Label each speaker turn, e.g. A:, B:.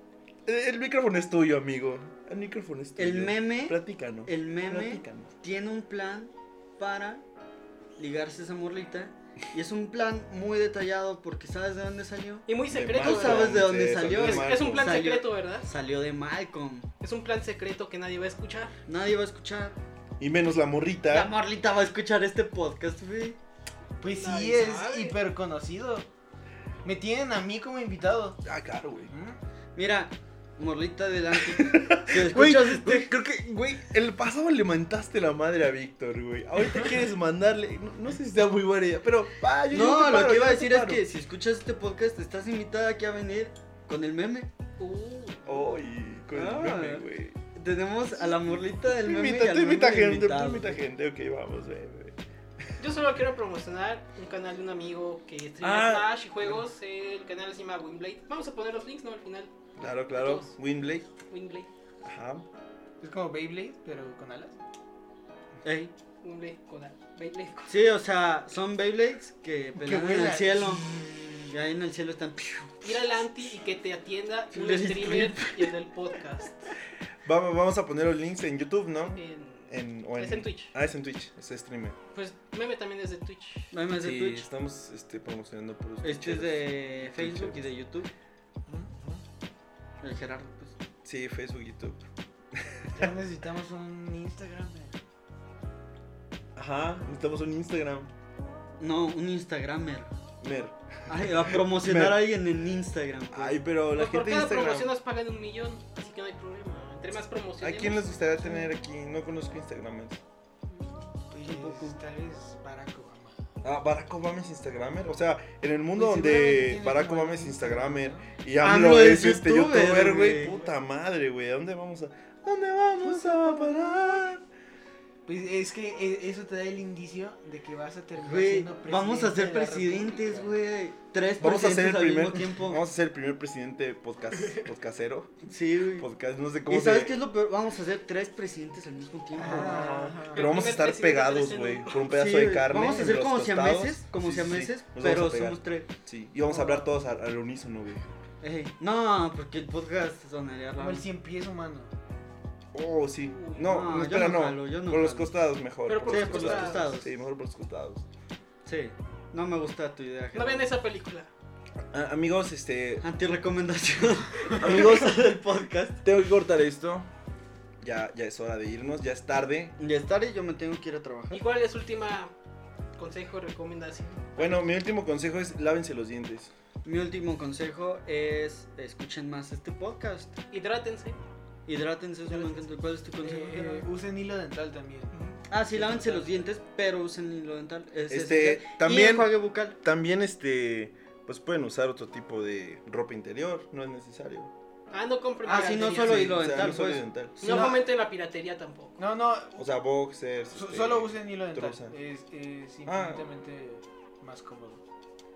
A: El, eh, el micrófono es tuyo, amigo. El micrófono es tuyo.
B: El meme,
A: Platícanos.
B: el meme
A: Platícanos.
B: tiene un plan para ligarse a esa morlita. Y es un plan muy detallado porque sabes de dónde salió.
C: Y muy secreto.
A: Malcolm,
B: Tú sabes de dónde
A: sí,
B: salió.
A: de
C: Es, es un
A: Malcolm.
C: plan
B: Salió.
C: secreto, ¿verdad?
B: Salió de Malcolm.
C: Es un plan secreto que nadie va a escuchar.
B: Nadie va a escuchar.
A: Y menos la morrita.
B: La morlita va a escuchar este podcast, güey.
D: Pues sí,
C: Nadie
D: es
C: sabe.
D: hiper conocido. Me tienen a mí como invitado.
A: Ah, claro, güey.
B: Mira, morlita delante. Si
A: Güey,
B: escuchas este-
A: güey, creo que, güey, el pasado le mandaste la madre a Víctor, güey. Ahorita quieres mandarle. No, no sé si sea muy buena idea, pero. ah, yo- yo
B: No,
A: te
B: lo
A: paro,
B: que
A: yo
B: iba a
A: te
B: decir es
A: paro.
B: que si escuchas este podcast, estás invitada aquí a venir con el meme.
C: Uh,
A: Ay, con
B: Ah.
A: el meme, güey.
B: Tenemos a la morlita del
A: Tú
B: meme. y
A: invita,
B: al
A: tú invita
B: meme
A: gente, tú
B: invitado.
A: invita gente. Ok, vamos, güey. güey.
C: yo solo quiero promocionar un canal de un amigo que streama
A: Ah.
C: Smash y juegos. El canal se llama Winblade. Vamos a poner los links, ¿no? Al final.
A: Claro, claro.
C: Todos.
A: Winblade.
C: Winblade.
A: Ajá.
D: Es como Beyblade, pero con alas.
B: Ey.
C: Winblade con A. Beyblade con-
B: Sí, o sea, son Beyblades que pelean en el
D: vuelan.
B: cielo. Y ahí en el cielo están.
C: Ir al anti y que te atienda un
B: Del
C: streamer y el del podcast.
A: Vamos, vamos a poner los links en YouTube, ¿no?
C: En-
A: En, o
C: Es en Twitch.
A: Ah, es en Twitch, es streamer.
C: Pues meme también es de Twitch.
B: Memes de
A: Sí,
B: Twitch.
A: estamos este, promocionando por los
B: Este es
A: Twitcheros.
B: de Facebook y
A: Twitcheros.
B: de YouTube. El Gerardo, pues.
A: Sí, Facebook, YouTube.
D: Ya necesitamos un Instagram. güey.
A: Ajá, necesitamos un Instagram.
B: No, un Instagramer.
A: Mer.
B: Ay, a promocionar
A: Mer.
B: a alguien en Instagram. pues.
A: Ay, pero la
C: Pues por
A: gente de
C: cada
A: Instagram.
C: promoción nos pagan un millón, así que no hay problema. Entre más
A: ¿A
C: promociones.
A: quién les gustaría tener aquí? No conozco Instagramers.
D: Pues tal vez Barack Obama.
A: Ah, Barack Obama es Instagramer. O sea, en el mundo
D: Pues, seguramente
A: donde
D: tiene
A: Barack
D: como
A: Obama es
D: algún
A: Instagramer
D: ¿no?
A: y
B: AMLO
A: AMLO, es,
B: es
A: este
B: youtuber,
A: youtuber, güey.
B: güey.
A: Puta madre, güey. ¿A dónde vamos a.? ¿Dónde vamos a parar?
D: Pues es que e- eso te da el indicio de que vas a terminar
B: Güey,
D: siendo presidente.
B: vamos a ser
D: de la
B: presidentes,
D: República.
B: güey. Tres
A: Vamos a ser
B: presidentes
A: el
B: al
A: primer.
B: mismo tiempo.
A: Vamos a ser el primer presidente podcast, podcastero.
B: Sí, güey.
A: Podcast, no sé pues, cómo
B: ¿Y
A: se-
B: sabes qué es lo peor? Vamos a hacer tres presidentes al mismo tiempo.
D: Ah,
A: Ajá.
D: El
A: Pero vamos
C: primer
A: a estar
C: presidente
A: pegados,
C: presente.
A: güey, con un
B: Sí,
A: pedazo de
B: güey.
A: carne.
B: Vamos a hacer
A: los
B: como si a
A: tostados.
B: meses, como
A: Sí,
B: si a
A: sí, sí.
B: meses,
A: Nos vamos a
B: pero
A: pegar.
B: somos Ah. tres.
A: Sí, y vamos a hablar todos al, al unísono, güey.
B: Ey, no, porque el podcast sonaría
D: Como
B: raro.
D: el cien pies humano.
A: Oh, sí.
C: Uy,
A: No,
B: no,
A: no,
B: yo
A: espera,
B: no
A: no.
B: jalo, yo no
A: por los
B: jalo.
A: costados mejor.
C: Pero por
B: Sí, por los costados.
A: Sí, mejor por los costados.
B: Sí, no me gusta tu idea.
C: No
B: Gerardo.
C: vean esa película.
A: Ah, amigos, este.
B: Antirrecomendación.
A: Amigos,
B: del podcast.
A: tengo que cortar esto. Ya, ya es hora de irnos, ya es tarde.
B: Ya es tarde y yo me tengo que ir a trabajar.
C: ¿Y cuál es su última consejo, recomendación?
A: Bueno, mi último consejo es lávense los dientes.
B: Mi último consejo es escuchen más este podcast.
C: Hidrátense.
B: Hidrátense, eso me encanta. ¿Cuál es tu consejo?
D: Eh,
B: Gerardo?
D: usen hilo dental también.
B: ah, sí, lávense los dientes, pero usen hilo dental. Es
A: Este,
B: esencial.
A: también-
B: Y enjuague bucal.
A: También, este. Pues pueden usar otro tipo de ropa interior, no es necesario.
C: Ah, no compren.
B: Ah, sí, no
C: piratería.
B: solo
A: Sí,
B: hilo
A: o sea,
B: dental,
A: no solo
B: pues.
A: dental.
C: Y No
D: No.
C: fomenten la piratería tampoco.
D: No, no,
A: O sea, boxers.
D: so-
A: este,
D: solo usen hilo dental.
A: trusa.
D: Es, es
A: Ah.
D: infinitamente más cómodo.